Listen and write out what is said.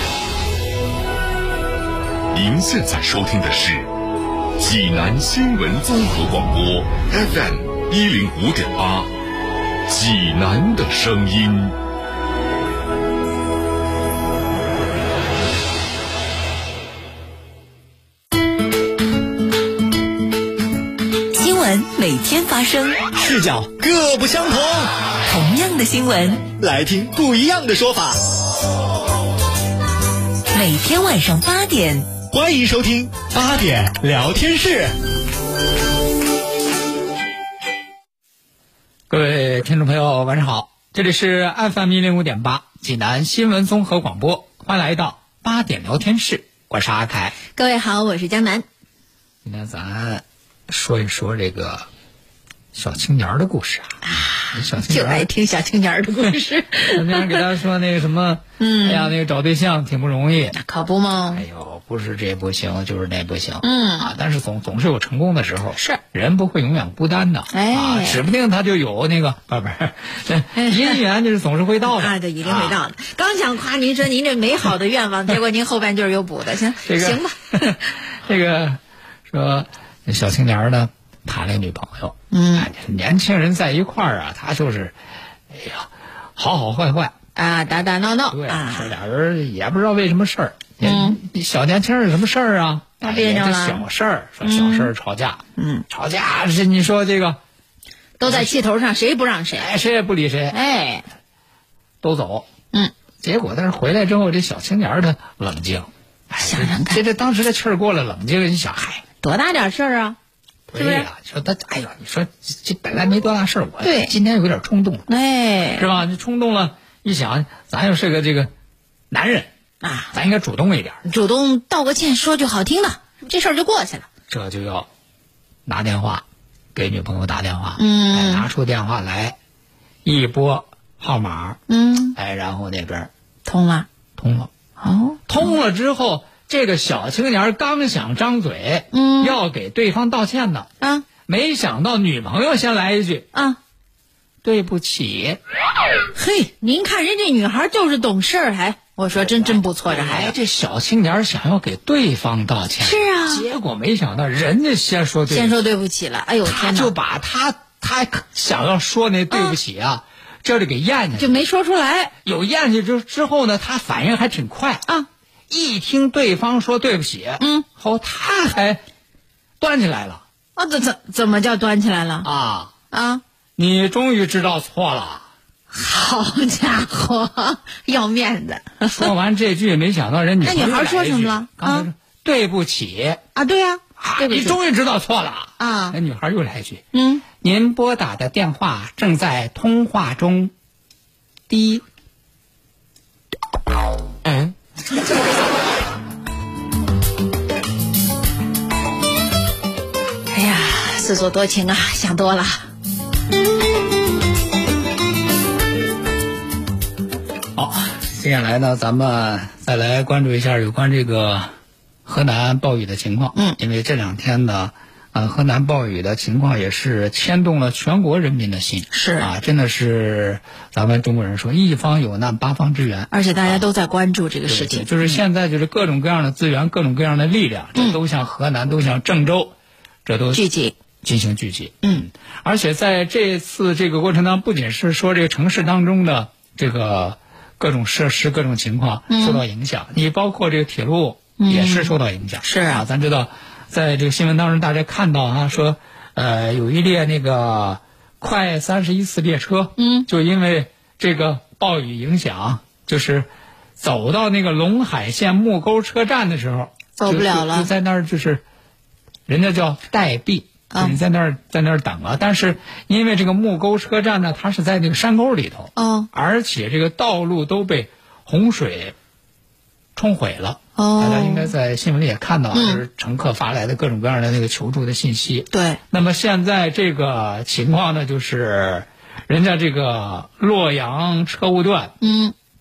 您现在收听的是济南新闻综合广播 FM 一零五点八，济南的声音。新闻每天发生，视角各不相同，同样的新闻，来听不一样的说法。每天晚上八点。欢迎收听八点聊天室。各位听众朋友，晚上好，这里是 FM 一零五点八济南新闻综合广播，欢迎来到八点聊天室，我是阿凯。各位好，我是佳楠。今天咱说一说这个小青年儿的故事啊，小青就年爱儿，听小青年儿的故 事， 小青年儿给他说那个什么，嗯哎呀，那个找对象挺不容易，可不吗哎？呦，不是这不行，就是那不行。嗯啊，但是总总是有成功的时候。是人不会永远孤单的。哎啊，指不定他就有那个啊不是 不是，姻缘就是总是会到的。 啊，对，一定会啊到的。刚想夸您说您这美好的愿 望，结果您后半句儿又补的，行这个行吧？这个说小青年儿呢谈了个女朋友，嗯哎，年轻人在一块儿啊，他就是，哎呀，好好坏坏，啊，打打闹闹对，说啊，俩人也不知道为什么事儿，也小年轻人有什么事儿啊？闹别扭哎也了是小事儿，说小事儿吵架，嗯，吵架是你说这个，都在气头上，谁不让谁？哎，谁也不理谁，哎，都走。嗯，结果但是回来之后，这小青年儿他冷静，哎，想想看这这当时这气儿过了，冷静一想，嗨，多大点事儿啊？是不对是呀，你说他，哎呀，你说这这本来没多大事儿，我对今天有点冲动，哎是，吧？你冲动了，一想，咱又是个这个男人啊，咱应该主动一点儿。主动道个歉，说句好听的，这事儿就过去了。这就要拿电话给女朋友打电话，嗯哎，拿出电话来，一拨号码，嗯，哎，然后那边通了。通了，哦，通了之后，这个小青年刚想张嘴，嗯要给对方道歉呢，啊没想到女朋友先来一句啊，对不起，嘿，您看人这女孩就是懂事儿，还我说真真不错，这孩哎，子。这小青年想要给对方道歉，是啊结果没想到人家先说对不起先说对不起了，哎呦他天就哪，把他他想要说那对不起啊，这就给咽下去就了。没说出来有咽下去之之后呢，他反应还挺快，啊！一听对方说对不起，嗯，后他还端起来了啊，怎怎怎么叫端起来了啊！啊？你终于知道错了。 好家伙，要面子说完这句，没想到人女那朋友女孩说来一什么句了刚才啊说对不起，啊！对呀、啊对不你起，终于知道错了啊那女孩又来一句：嗯，您拨打的电话正在通话中，滴。嗯，哎呀，自作多情啊，想多了。好，接下来呢，咱们再来关注一下有关这个河南暴雨的情况。嗯因为这两天呢，呃，河南暴雨的情况也是牵动了全国人民的心。是啊，真的是咱们中国人说“一方有难，八方支援”。而且大家都在关注这个对事对情，就是现在就是各种各样的资源，各种各样的力量，嗯这都向河南，都向郑州，这都聚集。进行聚集。嗯，而且在这次这个过程当中，不仅是说这个城市当中的这个各种设施、各种情况嗯受到影响，你包括这个铁路也是受到影响。是啊，咱知道，在这个新闻当中，大家看到啊，说呃有一列那个快三十一次列车，嗯，就因为这个暴雨影响，就是走到那个陇海县木沟车站的时候，走不了就了就就在那儿就是。人家叫待毙，啊你在那儿在那儿等了。但是因为这个木沟车站呢，它是在那个山沟里头，哦而且这个道路都被洪水冲毁了。哦嗯大家应该在新闻里也看到，就是乘客发来的各种各样的那个求助的信息。对，那么现在这个情况呢，就是人家这个洛阳车务段嗯